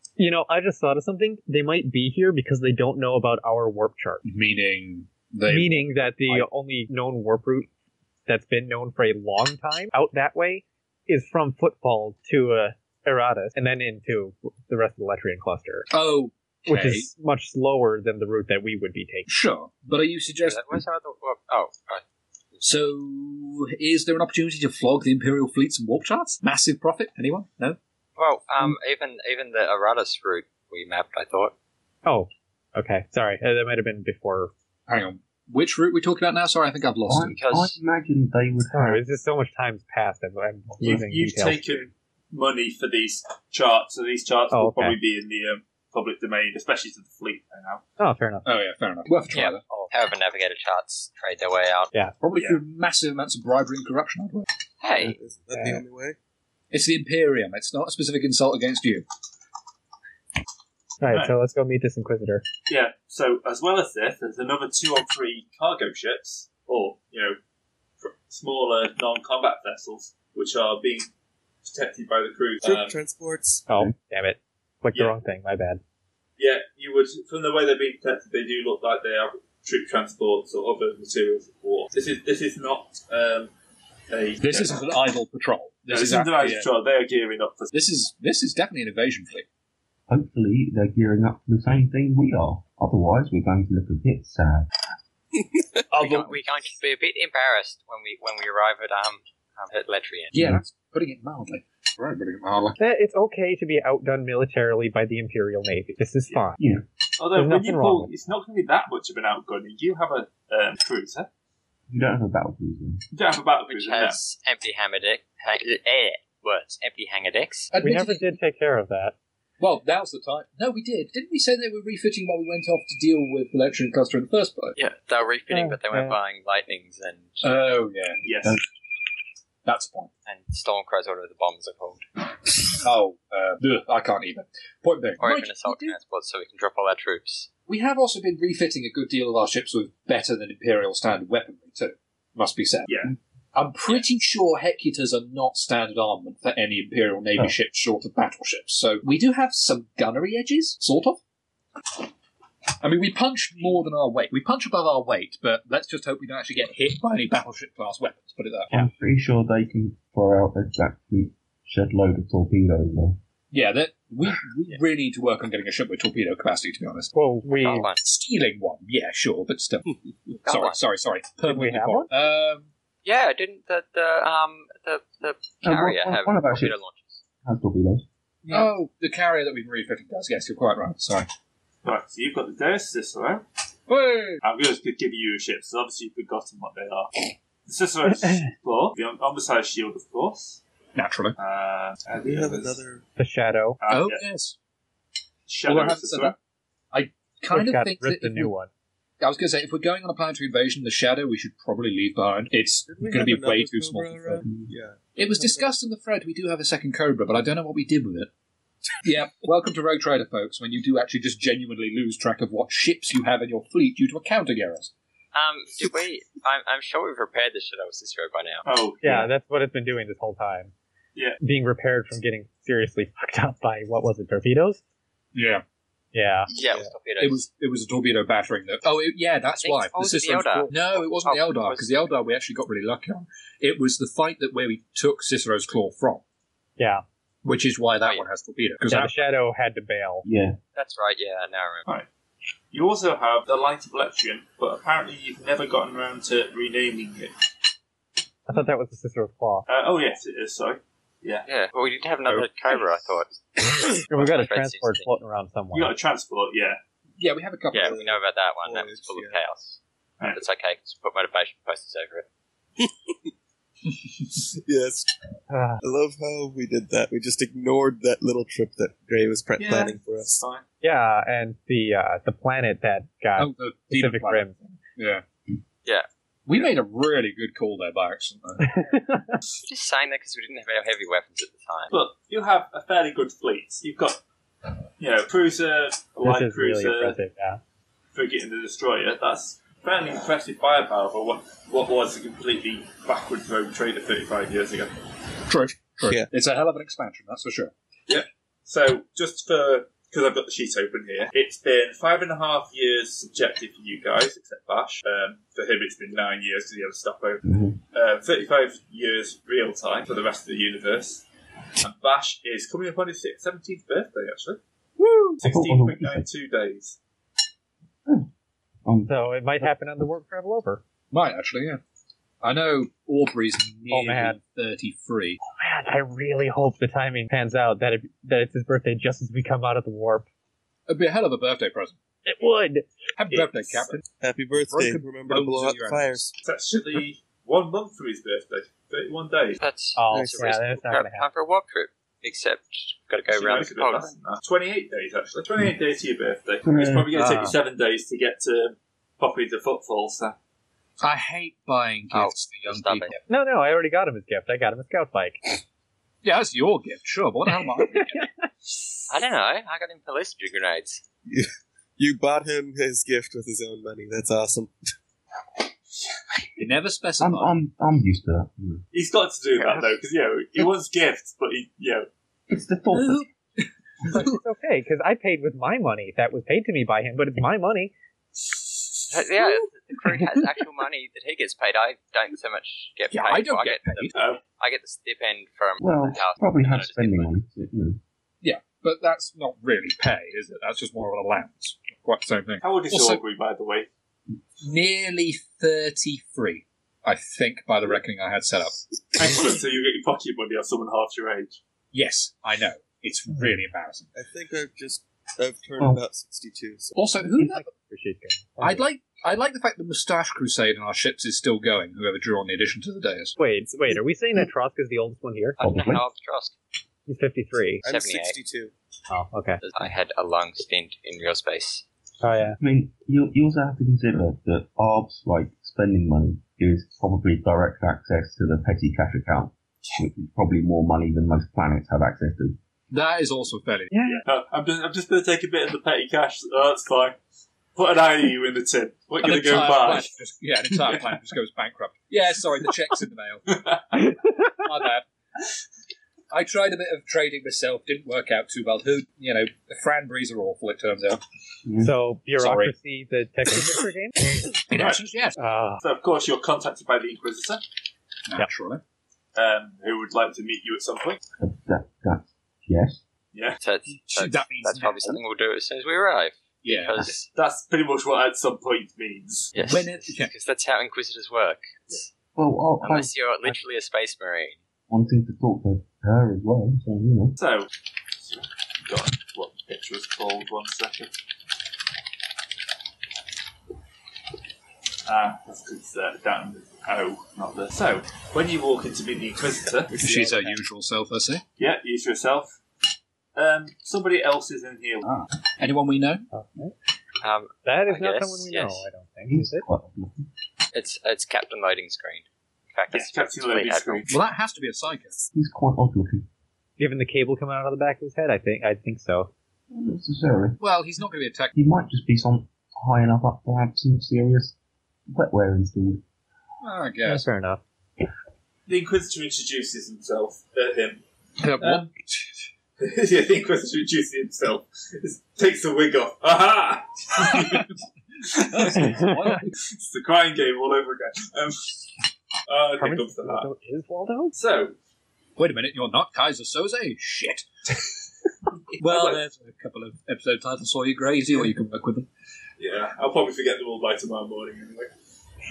You know, I just thought of something. They might be here because they don't know about our warp chart. Meaning they. Meaning that the I- only known warp route that's been known for a long time out that way is from Footfall to uh, Erratus and then into the rest of the Letrian cluster, oh, which is much slower than the route that we would be taking. sure. But are you Where's suggesting? that? Where's that? Oh, all right. So, is there an opportunity to flog the Imperial fleets and warp charts? Massive profit? Anyone? No. Well, um, even even the Aratus route we mapped, I thought. Oh, okay. Sorry. Uh, that might have been before. Hang on. Which route are we talking about now? Sorry, I think I've lost I, it. Oh, I Because- imagine they would have. Sorry. It's just so much time's passed. I'm, I'm you've, losing you've details. taken money for these charts, so these charts Oh, will okay. probably be in the um, public domain, especially to the fleet by now. oh, fair enough. Oh yeah, fair enough. Worth a try. Yeah. though. However, navigator charts trade their way out. Probably Yeah. through massive amounts of bribery and corruption. I'd work. Hey, uh, Isn't that the Yeah. only way? It's the Imperium. It's not a specific insult against you. All right, Right. So let's go meet this Inquisitor. Yeah, so as well as this, there's another two or three cargo ships, or, you know, fr- smaller non combat vessels, which are being protected by the crew. Troop Um, transports. Oh, damn it. Clicked Yeah. the wrong thing. My bad. yeah, you would, from the way they're being protected, they do look like they are troop transports or other materials of war. This is, this is not um, a. This isn't an idle patrol. No, This this is isn't an actually ice a- trial. They are gearing up for This is this is definitely an invasion fleet. Hopefully, they're gearing up for the same thing we are. Otherwise, we're going to look a bit sad. we Other- can we going to be a bit embarrassed when we when we arrive at um, um at Letrian. yeah, that's putting it mildly. Right, putting it mildly. That Eh, it's okay to be outdone militarily by the Imperial Navy. This is fine. Although There's when nothing you wrong pull, with it's not going to be that much of an outgunning. You have a um, cruiser. You don't have a battle cruiser. You don't have a battle which cruiser. no. has empty hammer deck, ha- eh, words, empty hangar decks. We never Admittedly- did take care of that. Well, now's the time. No, we did. Didn't we say they were refitting while we went off to deal with the lecturing cluster in the first place? Yeah, they were refitting, Yeah, but they weren't yeah. buying lightnings and Oh yeah, Yes. Uh, that's the point. and Stormcrow's order of the bombs are called, Oh, uh, ugh, I can't even. Point being, or Mike, even assault we, do- transports, so we can drop all our troops. we have also been refitting a good deal of our ships with better than imperial standard weaponry too. Must be said. Yeah. I'm pretty sure Hecutas are not standard armament for any Imperial Navy Oh. ship short of battleships, so we do have some gunnery edges, sort of. I mean, we punch more than our weight. We punch above our weight, but let's just hope we don't actually get hit by any battleship class weapons. Put it that way. I'm pretty sure they can throw out a jackfruit shed load of torpedoes, though. Yeah, that we, we really need to work on getting a ship with torpedo capacity. To be honest, Well, we Got one. stealing one, yeah, sure, but still. Got sorry, one. sorry, sorry. Permanently have borrowed. Um, Yeah, didn't the the um the the No, carrier one- one- have one of our torpedo ships. launchers? Has torpedoes. Oh, the carrier that we've been refitting does. Yes, you're quite right. Sorry. Right, so you've got the Deus Cicero. Whey! I'm going to give you your ships. So obviously, you've forgotten what they are. The Cicero's claw, the Om- Ombudsman's shield, of course. Naturally. Uh, and We the have others. another. the shadow. Uh, oh yeah, yes. Shadow Well, I haven't said Cicero. Kind We've of got think that ripped a if we- new one. I was going to say if we're going on a planetary invasion, the shadow we should probably leave behind. It's Did we going to have be way another too small. Cobra for Fred. around? Yeah. It was discussed in the thread. We do have a second Cobra, but I don't know what we did with it. yeah, welcome to Rogue Trader, folks. When you do actually just genuinely lose track of what ships you have in your fleet due to accounting errors. Um, did we? I'm, I'm sure we've repaired the Shadow of Cicero by now. Oh, Yeah, that's what it's been doing this whole time. Yeah. Being repaired from getting seriously fucked up by what was it, torpedoes? Yeah, Yeah. Yeah, it was torpedoes. it was it was a torpedo battering that. Oh, it, yeah, that's Thanks. why. Oh, was it the Cicerone's Eldar? claw- No, it wasn't Oh, the Eldar was- because the Eldar we actually got really lucky on. It was the fight that where we took Cicero's claw from, Yeah. which is why that Oh, yeah. one has torpedo because yeah the shadow had to bail. Yeah. That's right. Yeah, now I remember. You also have the Light of Letrian, but apparently you've never gotten around to renaming it. I thought that was the Sister of Claw. Uh, oh, yes, it is, sorry. Yeah, well, we didn't have another Cobra. I thought. And we've got a Red Season transport thing. floating around you got somewhere. a transport, yeah. yeah, we have a couple. Yeah, of we know about that one. That was Voyage, full of yeah. chaos. Right. That's okay. 'cause we put motivation posters over it. Yes. Ah, I love how we did that. We just ignored that little trip that Gray was pre- Yeah. planning for us. Fine. yeah, and the uh, the planet that got Oh, the demon Pacific Rim. planet. Yeah. Yeah. We made a really good call there by accident. though. Just saying that because we didn't have any heavy weapons at the time. Look, you have a fairly good fleet. You've got, you know, cruiser, a This light is really cruiser, impressive. Yeah. frigate, and the destroyer. That's fairly impressive firepower for what, what was a completely backwards rogue trader 35 years ago. True. True. Yeah. It's a hell of an expansion, that's for sure. So, just for because I've got the sheet open here, it's been five and a half years subjective for you guys, except Bash. Um, for him, it's been nine years because he had a stopover. Mhm. Uh, Thirty-five years real time for the rest of the universe. And Bash is coming up on his six- 17th birthday, actually. Woo! I thought- Sixteen point nine two days. Um, So it might happen on the world travel over. Might actually, yeah. I know Aubrey's nearly Oh, man. 33. Man, I really hope the timing pans out that it, that it's his birthday just as we come out of the warp. It'd be a hell of a birthday present. It would. Happy It's- birthday, Captain. Happy birthday. Broken Remember to bones blow in out the your fires. It's actually one month from his birthday. Thirty-one days. That's Oh, Nice. that's a yeah, that's not reasonable gonna time for a walk trip. Except got to go Actually, around most the of it cog. less than that. 28 days, actually. 28 days to your birthday. It's probably going to take Ah. you seven days to get to Poppy the Footfall, so. I hate buying Oh, gifts for young stop people. No, no, I already got him his gift. I got him a scout bike. Yeah, that's your gift, sure, but what the hell am I gonna get? I don't know. I got him ballistic grenades. You bought him his gift with his own money. That's awesome. You never specify. I'm, I'm, I'm used to that. you know. He's got to do Yeah. that, though, because, you know, he wants gifts, but he, you know, It's the thought. that- But it's okay because I paid with my money that was paid to me by him, but it's my money. Uh, Yeah, the crew has actual money that he gets paid. I don't so much get yeah, paid. I don't but get paid. The, Um, I get the stipend from Well, the house. probably I have don't get spending paid. on it. You know. But that's not really pay, is it? That's just more of an allowance. Not Quite the same thing. how old is Also- Aubrey, by the way? Nearly 33, I think, by the reckoning I had set up. Excellent, so you get your pocket money off someone half your age. Yes, I know. It's really embarrassing. I think I've just I've turned Oh. about sixty-two. So. Also, who the Appreciate it. I'd like I like the fact the Moustache Crusade in our ships is still going. Whoever drew on the addition to the days. Wait, wait. Are we saying that Trosk is the oldest one here? I don't know Probably. how old Trosk He's fifty-three. I'm 78. sixty-two. Oh, okay. is. I had a long stint in real space. Oh yeah. I mean, you, you also have to consider that ARB's like spending money is probably direct access to the petty cash account, which is probably more money than most planets have access to. That is also fairly. Yeah. Uh, I'm just, I'm just going to take a bit of the petty cash. Oh, that's fine. Put an IOU in the tin. We're An going to go entire buy. planet just, yeah, an entire planet just goes bankrupt. Yeah, sorry, the check's in the mail. My bad. I tried a bit of trading myself, didn't work out too well. Who, you know, the Franburys are awful. It turns out. Mm-hmm. So bureaucracy, the Technicolor game. In essence, yes, Ah, So, of course, you're contacted by the Inquisitor, naturally. um, who would like to meet you at some point. That, that, that's yes. Yeah. So that's, that's, That means that's probably now. something we'll do as soon as we arrive. Yeah. Because That's pretty much what at some point means. yes, When it, yeah. because that's how Inquisitors work. It's- Well, I, I Unless you're literally a space marine. wanting to talk to her as well, so you know. So, got what the picture is called. One second. Ah, that's because uh, down. Oh, not there. So, when you walk in to meet the Inquisitor, She's her usual self, I see. yeah, use yourself. Um, somebody else is in here. Ah. Anyone we know? okay. Um, that is I not guess, someone we yes. know. I don't think He's is it. quite lovely. it's it's Captain Loading Screen. In fact, Yes, that's Captain Fleet Loading Admiral. Screen. Well, that has to be a psycho. He's quite odd looking. Given the cable coming out of the back of his head, I think I think so. Not necessarily. Well, he's not going to be attacked. He might just be some high enough up to have some serious wetware installed. I Yeah, guess. fair enough. The Inquisitor introduces himself. Uh, him. Uh, Um, what? yeah, the Inquisitor introduces himself. Takes the wig off. Aha! Um, it's the crying game all over again. Um, uh, here Carmen comes the hat. Waldo is Waldo. So, Wait a minute, you're not Kaiser Soze? Shit. I'd well, like- there's a couple of episode titles for you, Grazy, or you can work with them. yeah, I'll probably forget them all by tomorrow morning anyway.